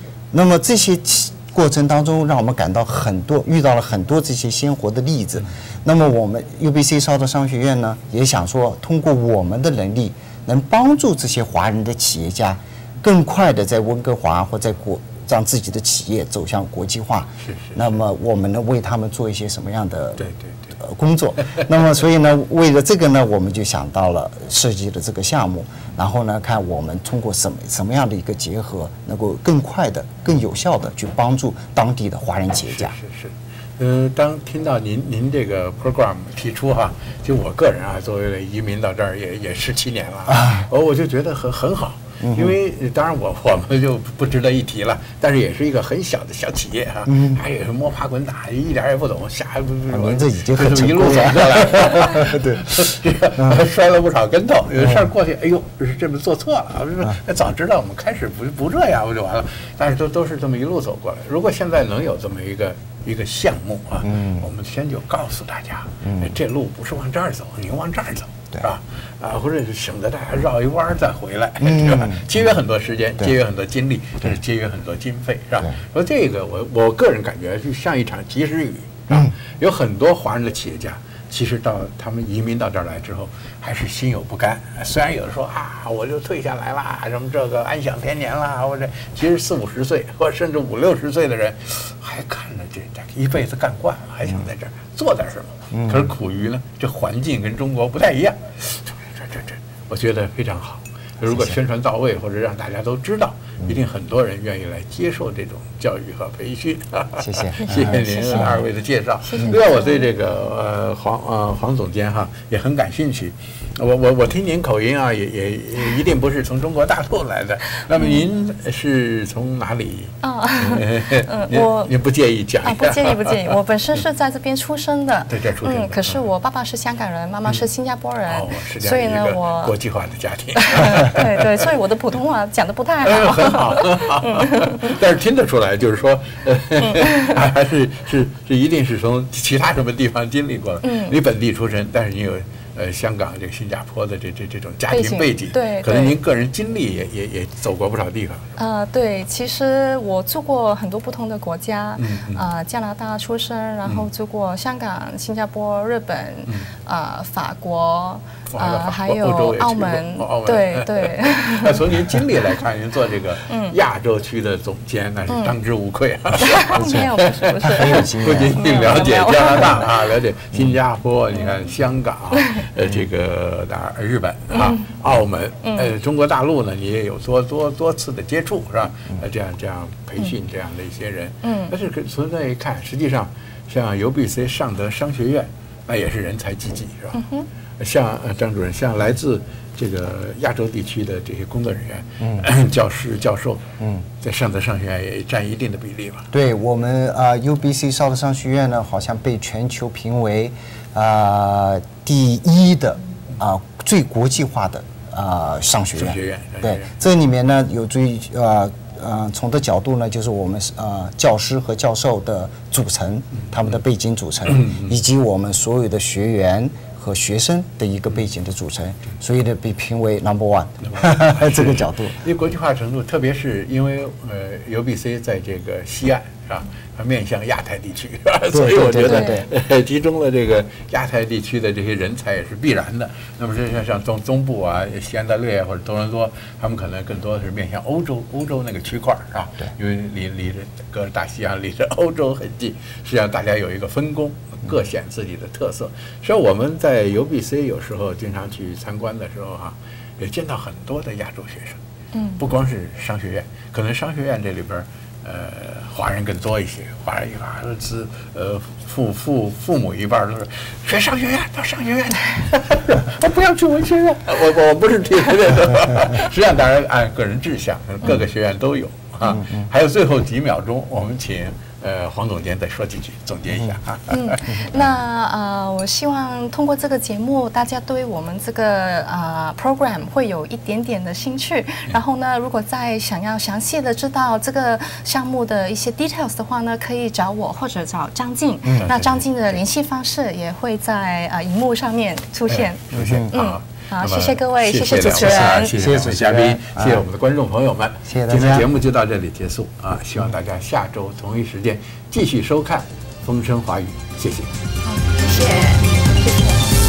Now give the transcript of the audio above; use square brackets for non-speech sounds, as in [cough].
那么这些过程当中，让我们感到很多遇到了很多这些鲜活的例子。那么我们 UBC 烧的商学院呢，也想说，通过我们的能力，能帮助这些华人的企业家，更快的在温哥华或在国让自己的企业走向国际化。是是那么我们能，为他们做一些什么样的对对对呃工作。[laughs] 那么，所以呢，为了这个呢，我们就想到了设计的这个项目，然后呢，看我们通过什么什么样的一个结合，能够更快的、更有效的去帮助当地的华人企业家。是是，呃，当听到您您这个 program 提出哈，就我个人啊，作为移民到这儿也也十七年了啊，我我就觉得很很好。因为呃当然我 [laughs] 我们就不值得一提了，但是也是一个很小的小企业哈，还有摸爬滚打，一点儿也不懂，瞎啊您这已经很一路走过来，[laughs] [laughs] 对，这个摔了不少跟头，有的事儿过去，哎呦，这是这么做错了，啊，是那早知道我们开始不不这样不就完了？但是都都是这么一路走过来。如果现在能有这么一个一个项目啊，我们先就告诉大家，嗯。这路不是往这儿走，你往这儿走。对是吧？啊，或者是省得大家绕一弯儿再回来，对吧？节约很多时间，节约很多精力，这是节约很多经费，是吧对？说这个，我我个人感觉就像一场及时雨，是吧？有很多华人的企业家。其实到他们移民到这儿来之后，还是心有不甘。虽然有的说啊，我就退下来啦，什么这个安享天年啦，或者其实四五十岁或者甚至五六十岁的人，还看着这这一辈子干惯了，还想在这儿做点什么。可是苦于呢，这环境跟中国不太一样。这这这这，我觉得非常好。如果宣传到位，或者让大家都知道，一定很多人愿意来接受这种教育和培训。[laughs] 谢谢谢谢您二位的介绍。另外，我对这个呃黄呃黄总监哈也很感兴趣。我我我听您口音啊，也也也一定不是从中国大陆来的。那么您是从哪里？[laughs] [laughs] 啊我您不介意讲啊？不介意，不介意。[laughs] 我本身是在这边出生的，在这出生嗯，可是我爸爸是香港人，妈妈是新加坡人所以呢，我国际化的家庭。对对，所以我的普通话讲的不太嗯，好。很好，很好。但是听得出来，就是说，呃还是是是一定是从其他什么地方经历过的。嗯你本地出身，但是你有呃香港、这个新加坡的这这这种家庭背景，背景对可能您个人经历也也也走过不少地方。呃，对，其实我住过很多不同的国家，嗯嗯啊、加拿大出生，然后住过香港、新加坡、日本，啊、法国，哇那法呃，还有澳门哦澳门，对对。那从您经历来看，您做这个亚洲区的总监，那是当之无愧啊。[laughs] 没有，不是不是，[laughs] 不验。仅仅了解加拿大啊，了解新加坡，你看香港，[laughs] 呃，这个哪儿日本啊，澳门，呃，中国大陆呢，你也有多多多次的接触是吧？呃，这样这样培训这样的一些人，嗯但是可从那一看，实际上像 UBC 尚德商学院，那也是人才济济是吧？像呃张主任，像来自这个亚洲地区的这些工作人员、嗯 [coughs] 教师、教授，嗯，在上德商学院也占一定的比例吧？对我们啊、UBC 上德商学院呢，好像被全球评为啊、第一的啊、最国际化的啊、商学院。商学院对，这里面呢有最啊呃呃，从的角度呢，就是我们呃教师和教授的组成，他们的背景组成，以及我们所有的学员。和学生的一个背景的组成，所以呢被评为 number one，[laughs] 这个角度。因为国际化程度，特别是因为呃 UBC 在这个西岸，是吧？它面向亚太地区，[laughs] 所以我觉得呃 [laughs] 集中了这个亚太地区的这些人才也是必然的。那么这像像中中部啊、西安大略或者多伦多，他们可能更多的是面向欧洲，欧洲那个区块儿是吧？对，因为离离着隔着大西洋，离着欧洲很近，实际上大家有一个分工，各显自己的特色。所以我们在 UBC 有时候经常去参观的时候哈、也见到很多的亚洲学生。嗯不光是商学院，可能商学院这里边儿，呃，华人更多一些，华人一般儿子，呃，父父父母一半儿都是学商学院，到商学院，我不要去文学院，[laughs] 我我我不是提这个，实际上当然按个人志向，各个学院都有啊。还有最后几秒钟，我们请呃黄总监再说几句，总结一下啊。[laughs] 嗯，那呃，我希望通过这个节目，大家对我们这个呃 program 会有一点点的兴趣。然后呢，如果再想要详细的知道这个项目的一些 details 的话呢，可以找我或者找张静。嗯那张静的联系方式也会在呃荧幕上面出现。出现啊。嗯好谢谢各位谢谢谢主持两位啊人谢谢两位嘉宾，谢谢我们的观众朋友们。谢谢大家今天节目就到这里结束啊！希望大家下周同一时间继续收看《风声华语》，谢谢。好，谢谢。